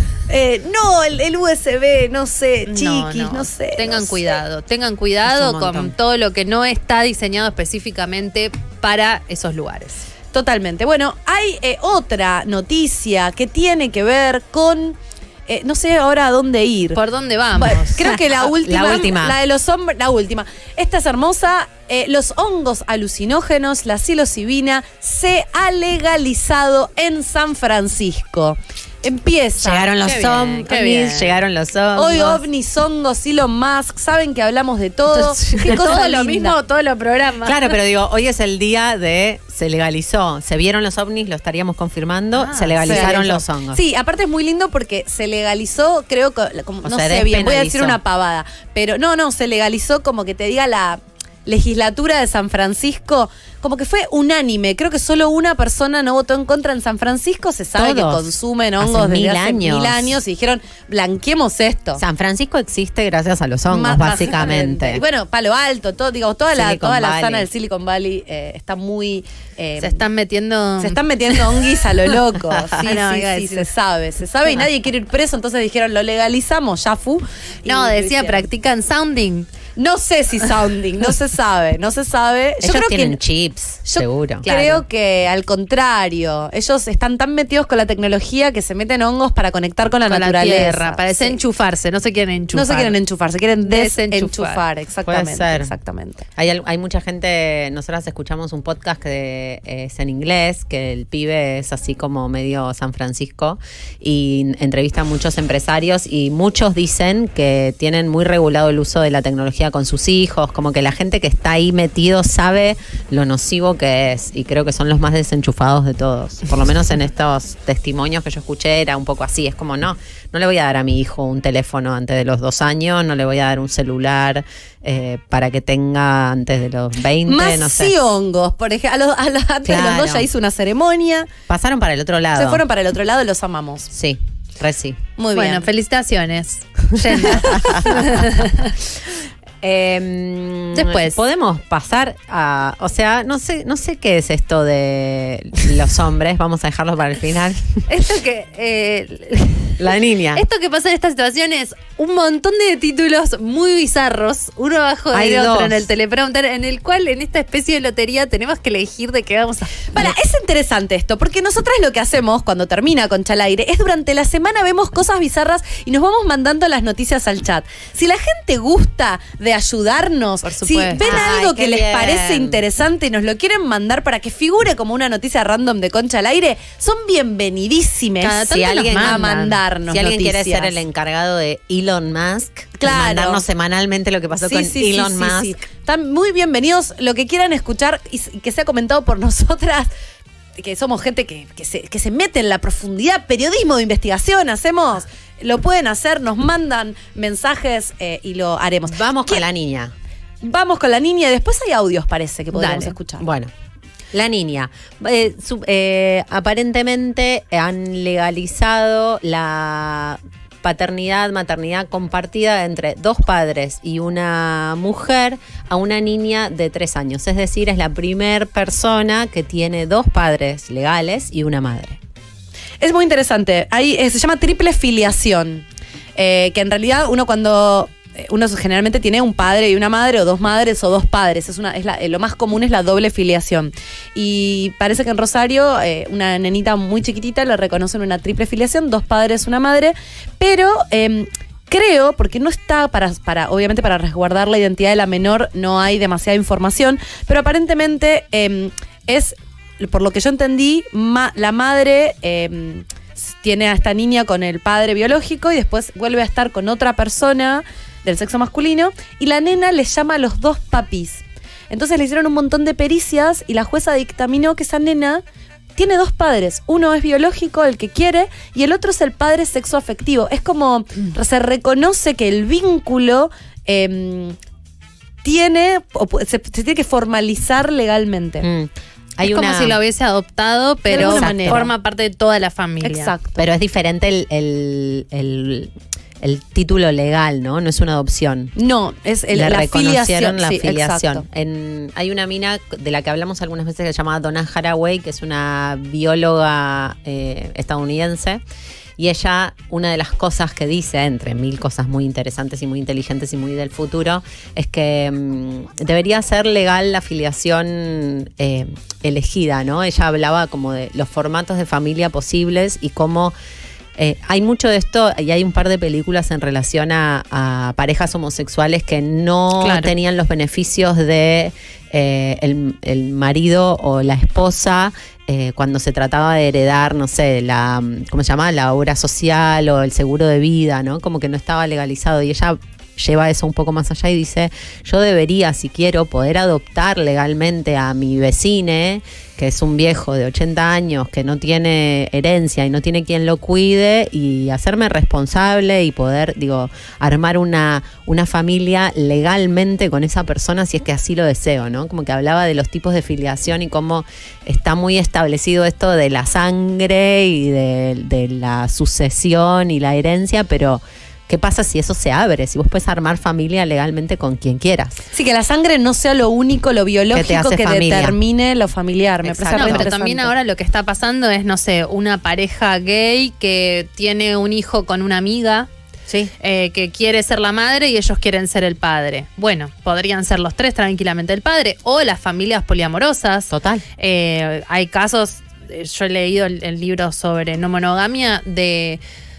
Eh, no, el, el USB, no sé, chiquis, no, sé. Tengan no sé. cuidado, tengan cuidado Es un con montón. todo lo que no está diseñado específicamente para esos lugares. Totalmente. Bueno, hay eh, otra noticia que tiene que ver con. eh, no sé ahora a dónde ir. ¿Por dónde vamos? Creo que la La última. última. la de los hombres. La última. Esta es hermosa. Eh, los hongos alucinógenos, la psilocibina, se ha legalizado en San Francisco. Empieza. Llegaron los zombies, llegaron los hongos. Hoy ovnis, hongos, Elon Musk, saben que hablamos de todo. Entonces, Qué cosa todo lo linda. mismo, todos los programas. Claro, pero digo, hoy es el día de se legalizó, se vieron los ovnis, lo estaríamos confirmando, se legalizaron legalizó. los hongos. Ah, Sí, aparte es muy lindo porque se legalizó, creo que, como- O no sea, sé bien, voy a despenalizó. decir una pavada, pero no, no, se legalizó como que te diga la legislatura de San Francisco, como que fue unánime, creo que solo una persona no votó en contra en San Francisco, se sabe Todos. que consumen Hace hongos desde mil hace años. mil años y dijeron, blanqueemos esto. San Francisco existe gracias a los hongos, Más- básicamente. Y bueno, Palo Alto, todo, digo, toda la, Silicon toda la Valley. zona del Silicon Valley eh, está muy... eh, Se están metiendo. se están metiendo honguis a lo loco. Sí, Ah, No, sí, iba a sí, decir. se sabe, se sabe y nadie quiere ir preso, entonces dijeron, lo legalizamos, ya fu. Y No, lo decía, hicieron. practican sounding. No sé si sounding, no se sabe, no se sabe. Yo Ellos creo tienen que chips, seguro. Creo que al contrario, ellos están tan metidos con la tecnología que se meten hongos para conectar con la Con la naturaleza. tierra, para desenchufarse, no se quieren No enchufar. se quieren enchufar, se quieren desenchufar, Desenchufar. exactamente. Puede ser. Exactamente. Hay, al- hay mucha gente, nosotras escuchamos un podcast que eh, es en inglés, que el pibe es así como medio San Francisco y n- entrevista a muchos empresarios y muchos dicen que tienen muy regulado el uso de la tecnología con sus hijos, como que la gente que está ahí metido sabe lo nocivo que es y creo que son los más desenchufados de todos. Por lo menos en estos testimonios que yo escuché era un poco así, es como no, no le voy a dar a mi hijo un teléfono antes de los dos años, no le voy a dar un celular eh, para que tenga antes de los 20, Más no sé. sí hongos, por ejemplo, a los- a los- antes de los Claro. dos ya hizo una ceremonia, Pasaron para el otro lado. se fueron para el otro lado y los amamos. Sí, re sí. Muy bueno, bien. felicitaciones. Eh, Después. Podemos pasar a. O sea, no sé, no sé qué es esto de los hombres. Vamos a dejarlo para el final. Esto que. eh, La niña. Esto que pasa en esta situación es un montón de títulos muy bizarros, uno abajo Hay del dos. otro en el teleprompter, en el cual en esta especie de lotería tenemos que elegir de qué vamos a. Para, es interesante esto, porque nosotras lo que hacemos cuando termina Concha al aire es durante la semana vemos cosas bizarras y nos vamos mandando las noticias al chat. Si la gente gusta de ayudarnos, si ven supuesto. Ay, algo que qué les bien. parece interesante y nos lo quieren mandar para que figure como una noticia random de Concha al aire, son bienvenidísimes Cada tanto si nos alguien a mandan. mandarnos Si alguien noticias. quiere ser el encargado de Elon Musk, de Claro. mandarnos semanalmente lo que pasó Sí, con sí, sí, Elon sí, Musk. sí. Están muy bienvenidos. Lo que quieran escuchar y s- y que sea comentado por nosotras, que somos gente que, que se, que se mete en la profundidad, periodismo de investigación hacemos. Lo pueden hacer, nos mandan mensajes eh, y lo haremos. Vamos con la niña. Vamos con la niña y después hay audios, parece, que podemos Dale. escuchar. Bueno. La niña. Eh, su- eh, aparentemente han legalizado la paternidad, maternidad compartida entre dos padres y una mujer a una niña de tres años. Es decir, es la primer persona que tiene dos padres legales y una madre. Es muy interesante. Ahí, eh, se llama triple filiación. Eh, que en realidad uno cuando. eh, Uno generalmente tiene un padre y una madre, o dos madres, o dos padres. Es una, es la- eh, lo más común es la doble filiación. Y parece que en Rosario, eh, una nenita muy chiquitita le reconocen una triple filiación, dos padres, una madre. Pero eh, creo, porque no está para, para, obviamente, para resguardar la identidad de la menor, no hay demasiada información. Pero aparentemente eh, es por lo que yo entendí, ma- la madre eh, tiene a esta niña con el padre biológico y después vuelve a estar con otra persona del sexo masculino y la nena le llama a los dos papis. Entonces le hicieron un montón de pericias y la jueza dictaminó que esa nena tiene dos padres. Uno es biológico, el que quiere, y el otro es el padre sexoafectivo. Es como se reconoce que el vínculo em, tiene, o pu- se, se tiene que formalizar legalmente. Mm, Hay es como si lo hubiese adoptado, pero alguna manera. forma parte de toda la familia. Exacto. Pero es diferente el, el- el- el título legal, ¿no? No es una adopción. No, es el- Le la reconocieron la filiación, sí, filiación. exacto. En- hay una mina de la que hablamos algunas veces que se llama Donna Haraway, que es una bióloga eh, estadounidense. Y ella, una de las cosas que dice, entre mil cosas muy interesantes y muy inteligentes y muy del futuro, es que mm, debería ser legal la filiación eh, elegida, ¿no? Ella hablaba como de los formatos de familia posibles y cómo eh, hay mucho de esto y hay un par de películas en relación a, a parejas homosexuales que no Claro. tenían los beneficios de eh, el, el marido o la esposa eh, cuando se trataba de heredar, no sé, la mm, ¿cómo se llama? la obra social o el seguro de vida, ¿no? Como que no estaba legalizado. Y ella lleva eso un poco más allá y dice, yo debería, si quiero, poder adoptar legalmente a mi vecine, que es un viejo de 80 años, que no tiene herencia y no tiene quien lo cuide, y hacerme responsable y poder, digo, armar una, una familia legalmente con esa persona si es que así lo deseo, ¿no? Como que hablaba de los tipos de filiación y cómo está muy establecido esto de la sangre y de, de la sucesión y la herencia, pero... ¿Qué pasa si eso se abre? Si vos puedes armar familia legalmente con quien quieras. Sí, que la sangre no sea lo único, lo biológico hace que, familia. determine lo familiar. Me parece No, re pero interesante. también ahora lo que está pasando es, no sé, una pareja gay que tiene un hijo con una amiga. eh, que quiere ser la madre y ellos quieren ser el padre. Bueno, podrían ser los tres tranquilamente el padre o las familias poliamorosas. Total. hay casos, eh, yo he leído el, el libro sobre no monogamia de